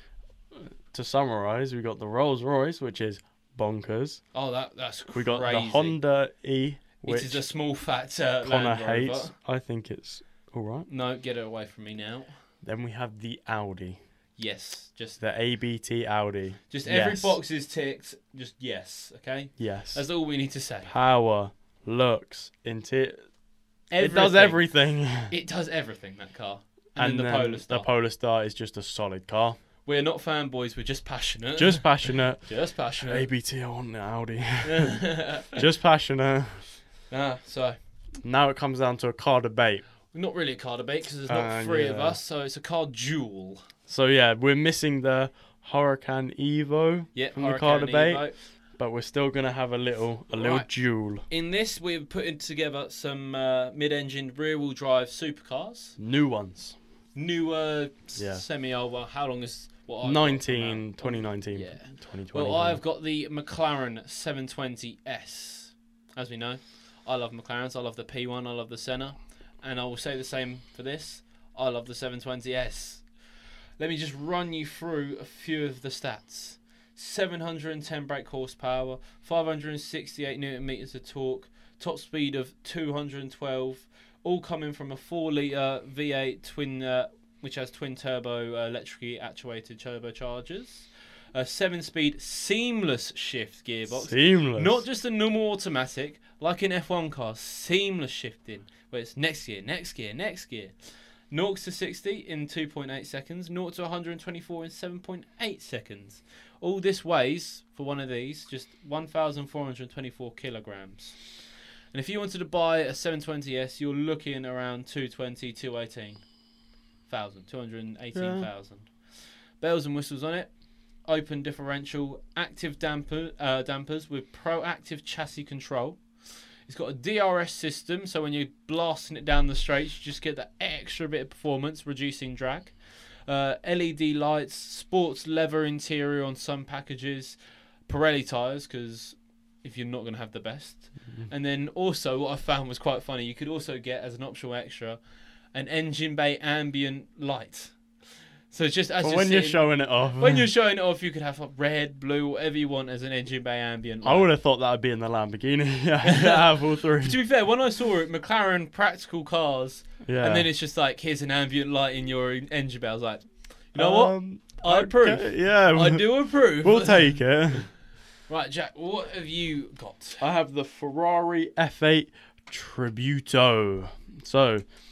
to summarize, we got the Rolls Royce, which is bonkers. Oh, that that's crazy. We got the Honda E, it is which a small fat uh, Connor Land Rover. hates. I think it's all right. No, get it away from me now. Then we have the Audi, Yes, just the ABT Audi. just every Yes. box is ticked. Just yes, okay. Yes, That's all we need to say. power, looks, interior. It does Everything. everything. It does everything that car. And, then the then Polestar. The Polestar is just a solid car. we're not fanboys. We're just passionate. Just passionate. just passionate. ABT, I want an Audi. nah, Just passionate. so Now it comes down to a car debate. not really a car debate because there's not Uh, three of yeah. us. So it's a car duel. So yeah, we're missing the Huracan Evo, Yeah, From the car Huracan debate. Evo. but we're still gonna have a little a little Right. duel. In this, we're putting together some uh, mid-engine rear-wheel drive supercars, New ones. newer Yeah. semi. Oh well, how long is what? I've got Oh, come 19, out? 2019, Yeah. 2020. Well, I've got the McLaren 720S. As we know, I love McLarens. I love the P1. I love the Senna. And I will say the same for this. I love the 720S. Let me just run you through a few of the stats 710 brake horsepower, 568 newton meters of torque, top speed of 212, all coming from a 4 litre V8 twin, uh, which has twin turbo uh, electrically actuated turbochargers a seven speed seamless shift gearbox. Seamless. Not just a normal automatic, like in F1 cars, seamless shifting, where it's next gear, next gear, next gear. 0 to 60 in 2.8 seconds, 0 to 124 in 7.8 seconds. All this weighs, for one of these, just 1,424 kilograms. And if you wanted to buy a 720S, you're looking around 220, 218. 218,000. Bells and whistles on it open differential, active damper uh, dampers with proactive chassis control. It's got a DRS system, so when you're blasting it down the straights, you just get that extra bit of performance, reducing drag. Uh, LED lights, sports leather interior on some packages, Pirelli tires because if you're not going to have the best. Mm-hmm. And then also, what I found was quite funny. You could also get as an optional extra an engine bay ambient light. So it's just as But you're when you're sitting- showing it off, when you're showing it off, you could have like, red, blue, whatever you want as an engine bay ambient. I would have thought that would be in the Lamborghini. yeah, have all three. to be fair, when I saw it, McLaren practical cars, Yeah. and then it's just like, here's an ambient light in your engine bay. I was like, you know what? Um, I approve. okay, Yeah. I do approve. We'll take it. Right, Jack, what have you got? I have the Ferrari F8 Tributo. So,